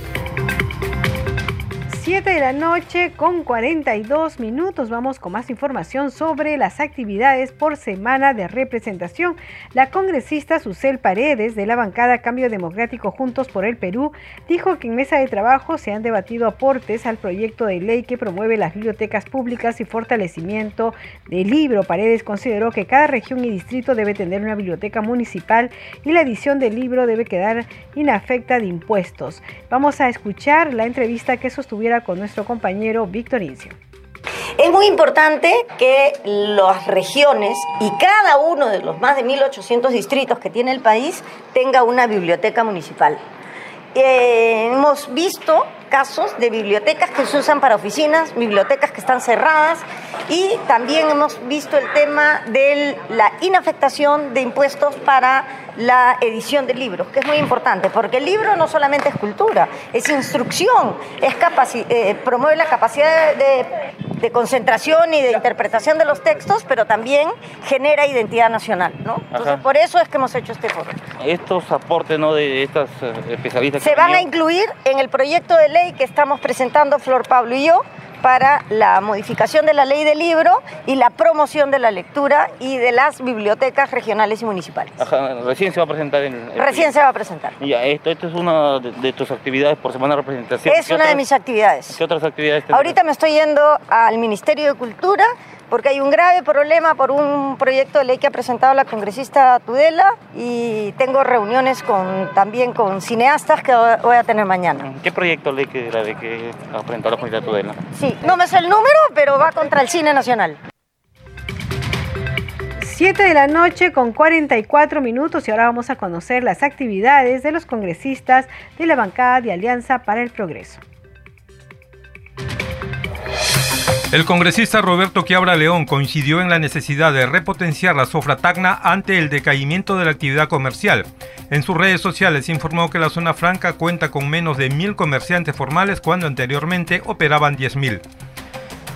7 de la noche con 42 minutos. Vamos con más información sobre las actividades por semana de representación. La congresista Susel Paredes de la bancada Cambio Democrático Juntos por el Perú dijo que en mesa de trabajo se han debatido aportes al proyecto de ley que promueve las bibliotecas públicas y fortalecimiento del libro. Paredes consideró que cada región y distrito debe tener una biblioteca municipal y la edición del libro debe quedar inafecta de impuestos. Vamos a escuchar la entrevista que con nuestro compañero Víctor Incio. Es muy importante que las regiones y cada uno de los más de 1.800 distritos que tiene el país tenga una biblioteca municipal. Hemos visto casos de bibliotecas que se usan para oficinas, bibliotecas que están cerradas y también hemos visto el tema de la inafectación de impuestos para la edición de libros, que es muy importante, porque el libro no solamente es cultura, es instrucción, es eh, promueve la capacidad de, concentración y de interpretación de los textos, pero también genera identidad nacional, ¿no? Entonces, por eso es que hemos hecho este foro. Estos aportes ¿no? de estas eh, especialistas... Se van a incluir en el proyecto de ley que estamos presentando Flor Pablo y yo, para la modificación de la ley del libro y la promoción de la lectura y de las bibliotecas regionales y municipales. recién se va a presentar. En, recién se va a presentar. Ya, esto, esto es una de, tus actividades por semana de representación. Es una de mis actividades. ¿Qué otras actividades? Ahorita me estoy yendo al Ministerio de Cultura porque hay un grave problema por un proyecto de ley que ha presentado la congresista Tudela y tengo reuniones con, también con cineastas que voy a tener mañana. ¿Qué proyecto de ley que, de que ha presentado la congresista Tudela? Sí, no me sé el número, pero va contra el cine nacional. 7 de la noche con 44 minutos y ahora vamos a conocer las actividades de los congresistas de la bancada de Alianza para el Progreso. El congresista Roberto Quiabra León coincidió en la necesidad de repotenciar la sofra Tacna ante el decaimiento de la actividad comercial. En sus redes sociales informó que la zona franca cuenta con menos de mil comerciantes formales cuando anteriormente operaban 10.000.